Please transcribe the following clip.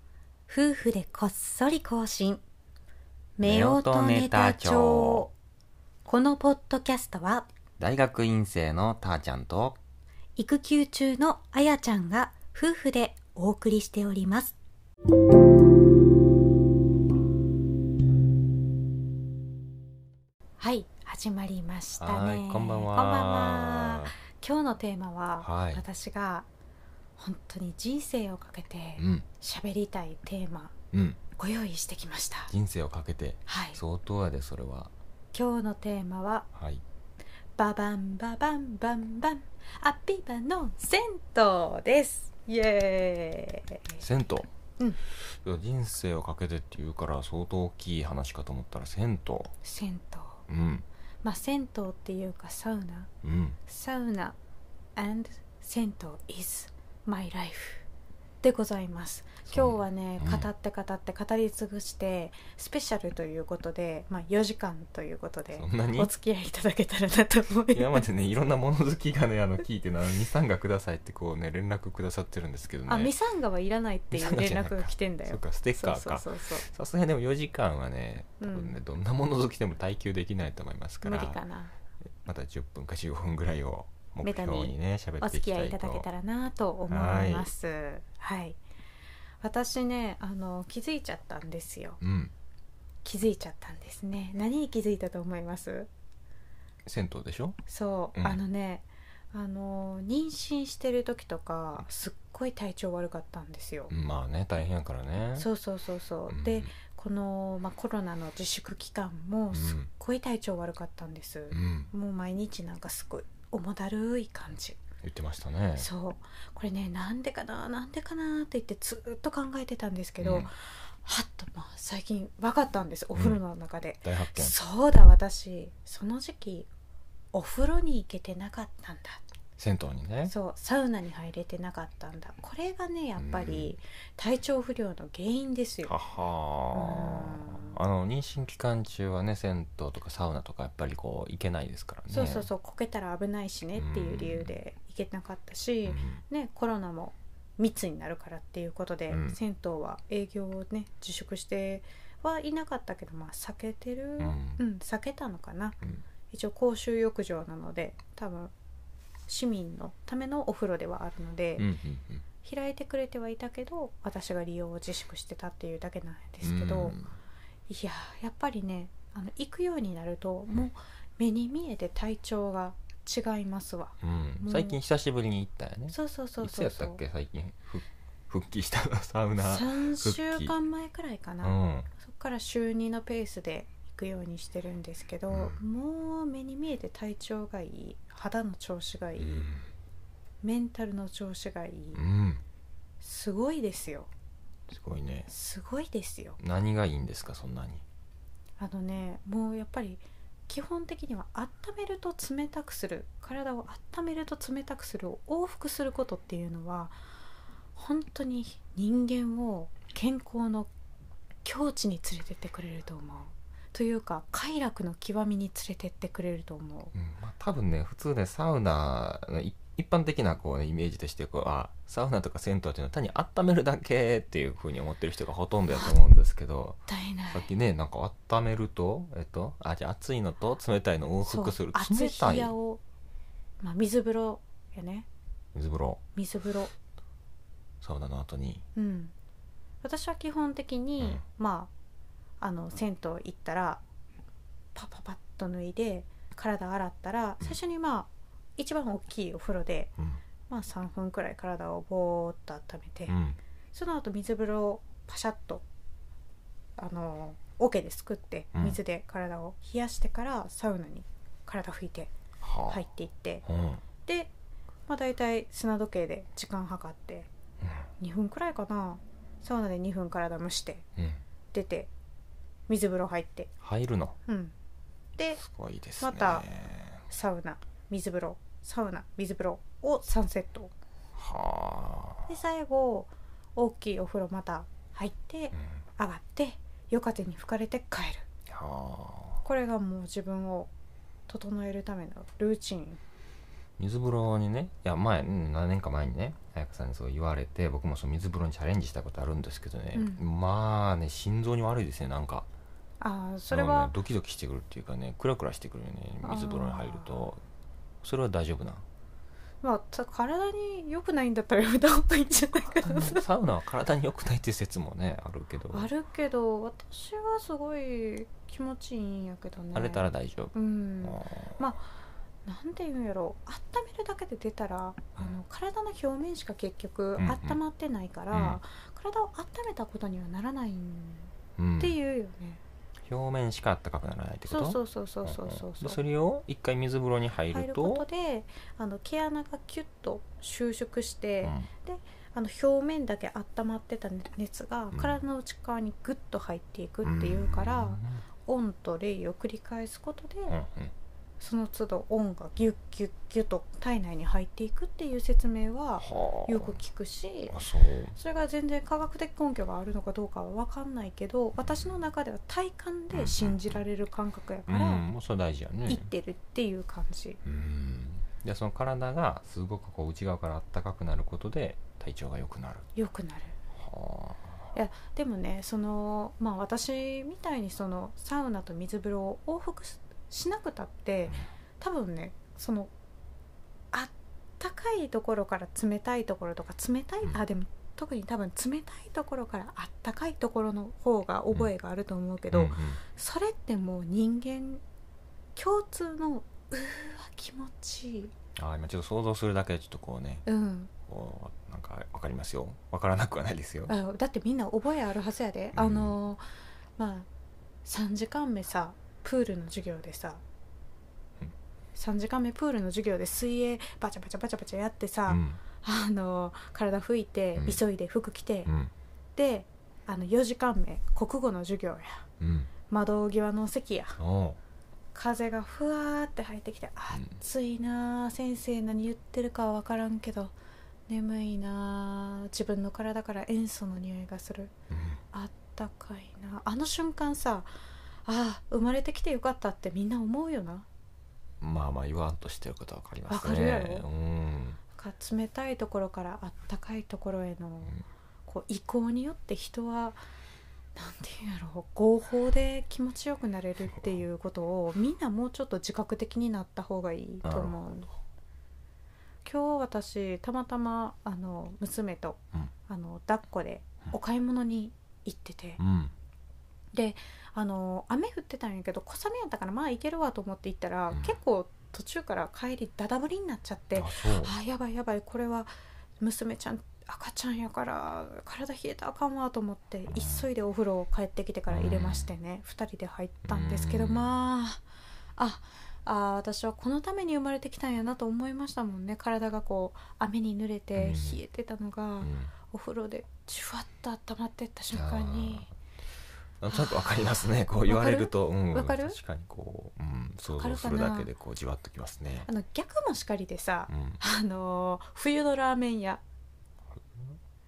夫婦でこっそり更新。夫婦ネタ帳。このポッドキャストは、大学院生のたーちゃんと育休中のあやちゃんが夫婦でお送りしております。はい、始まりましたね。はいこんばんはこんばんは。今日のテーマは、はい私が本当に人生をかけてうん喋りたいテーマうんご用意してきました、人生をかけてはい相当やでそれは今日のテーマははい「ババンババンバンバンアビバの銭湯」ですイエーイ銭湯うんいや人生をかけてっていうから相当大きい話かと思ったら銭湯銭湯うんまあ銭湯っていうかサウナうんサウナ and 銭湯 is my life でございますそう今日はね、うん語って語って語り尽くしてスペシャルということで、まあ、4時間ということでそんなにお付き合いいただけたらなと思い今まますでねいろんなもの好きがねあの聞いてねあの「ミサンガください」ってこうね連絡くださってるんですけどねあミサンガはいらないっていう連絡が来てんだそようかステッそカうーそうかそうそうさすがにでも4時間はね多分ね、うどんなもの好きでも耐久できないと思いますか無ら理かなまた10分か15分ぐらいを目標にね喋おって付いききた合いいいとただけたらなと思いますはい、私ねあの気づいちゃったんですようん気づいちゃったんですね何に気づいたと思います銭湯でしょそう、うんあのねあの妊娠してる時とかすっごい体調悪かったんですよ、まあね大変やからねそうそうそうそう、うんでこの、まあ、コロナの自粛期間もすっごい体調悪かったんですう、んもう毎日なんかすごい重だるい感じ言ってましたねそうこれねなんでかななんでかなって言ってずっと考えてたんですけど、うんはっとまあ最近分かったんですお風呂の中で、大発見そうだ私その時期お風呂に行けてなかったんだ銭湯にねそうサウナに入れてなかったんだこれがねやっぱり体調不良の原因ですよ、はうんはーあの妊娠期間中はね銭湯とかサウナとかやっぱりこう行けないですからねそうそうそうこけたら危ないしねっていう理由で行けなかったし、んね、コロナも密になるからっていうことで、うん銭湯は営業をね自粛してはいなかったけどまあ避けてる、うん避けたのかなうん一応公衆浴場なので多分市民のためのお風呂ではあるので、うんうん開いてくれてはいたけど私が利用を自粛してたっていうだけなんですうんけど、ういんやーやっぱりねあの行くようになるともう目に見えて体調が違いますわ。うんもう最近久しぶりに行ったよねそうそうそういつそやうっそたうっけ最近ふ復帰したのサウナ3週間前くらいかうな、んそっから週2のペースで行くようにしてるんですけど、うもう目に見えて体調がいい肌の調子がいい、うんメンタルの調子がいい、うんすごいですよすごいねすごいですよ何がいいんですかそんなにあのねもうやっぱり基本的には温めると冷たくする体を温めると冷たくするを往復することっていうのは本当に人間を健康の境地に連れてってくれると思うというか快楽の極みに連れてってくれると思うんまあ、多分ね普通ねサウナのい一般的なこう、ね、イメージとしてこうあサウナとか銭湯っていうのは単に温めるだけっていうふうに思ってる人がほとんどやと思うんですけどうもったいないさっきねなんか温めるとえっとあじゃあ熱いのと冷たいのを往復するそう冷熱た冷いやを、まあ、水風呂やね水風呂水風呂サウナの後にうん、私は基本的に、うんまああの銭湯行ったらパパパッと脱いで体洗ったらうん最初にまあ一番大きいお風呂で、うんまあ、3分くらい体をぼーっと温めて、うんその後水風呂をパシャッとあの桶ですくってうん水で体を冷やしてからサウナに体拭いてはあ入っていってうんうんで、まあ、大体砂時計で時間計って2分くらいかなサウナで2分体蒸してうん出て水風呂入って、入るのうん、ですごいですねまたサウナ水風呂サウナ水風呂を3セットはあで最後大きいお風呂また入ってうん上がって夜風に吹かれて帰るはあこれがもう自分を整えるためのルーチン水風呂にねいや前うん何年か前にね彩香さんにそう言われて僕もそう水風呂にチャレンジしたことあるんですけどね、うまあね心臓に悪いですねなんかああそれあのねはドキドキしてくるっていうかねクラクラしてくるよね水風呂に入るとそれは大丈夫なまあた体に良くないんだったらやめた方がいいんじゃないかなとサウナは体に良くないっていう説もねあるけどあるけど私はすごい気持ちいいんやけどね荒れたら大丈夫うんあーまなんていうんやろ温めるだけで出たらあの体の表面しか結局うんうん温まってないから、うん体を温めたことにはならないんうんっていうよね、表面しか暖かくならないってこそうとそうそうそうそうそんんでうそれを一回水風呂に入入るるとことであの毛穴がキュッと収縮して、うんあの表面だけ温まってた熱がうん体の内側にグッと入っていくっていうから、オンとレイを繰り返すことで、うんうんうんその都度オンがギュッギュッギュッと体内に入っていくっていう説明ははあよく聞くしあそうそれが全然科学的根拠があるのかどうかは分かんないけど私の中では体感で信じられる感覚やうかんらもうそれ大事や生ねきてるっていう感じ。うんでその体がすごくこう内側から暖かくなることで体調が良くなる良くなるはでもねそのまあ私みたいにそのサウナと水風呂を往復ししなくたって多分ねそのあったかいところから冷たいところとか冷たいうんあでも特に多分冷たいところからあったかいところの方が覚えがあると思うけけど、それってもう人間共通のうーわ気持ちいい、あー今ちょっと想像するだけでちょっとこうねうん、こうなんかわかりますよわからなくはないですよ、あだってみんな覚えあるはずやで、うんあのまあ3時間目さプールの授業でさ、うん3時間目プールの授業で水泳バチャバチャバチャバチャやってうさ、んあの体拭いて、うん急いで服着て、うんであの4時間目国語の授業やうん窓際の席やおう風がふわーって入ってきてん暑いなあ先生何言ってるかは分からんけど眠いなあ自分の体から塩素の匂いがするうんあったかいなあの瞬間さああ生まれてきてよかったってみんな思うよなまあまあ言わんとしてることはわかりますねわかるやろうんなんか冷たいところからあったかいところへのんこう移行によって人はなんていうんやろう合法で気持ちよくなれるっていうことをみんなもうちょっと自覚的になった方がいいと思うなる今日私たまたまあの娘と、うんあの抱っこでお買い物に行ってて、うんであの雨降ってたんやけど小雨やったからまあ行けるわと思って行ったら、うん結構途中から帰りダダぶりになっちゃってあそうあやばいやばいこれは娘ちゃん赤ちゃんやから体冷えたらあかんわと思って急いでお風呂を帰ってきてから入れましてね、2人で入ったんですけど、うんまあああー私はこのために生まれてきたんやなと思いましたもんね体がこう雨に濡れうんて冷えてたのが、うんお風呂でじゅわっと温まってった瞬間になんとなくわかりますねこう言われるとうんわかる確かにこう、うん、想わか像るすかなるだけでこうじわっときますねあの逆もしかりでさ、うんあのー冬のラーメン屋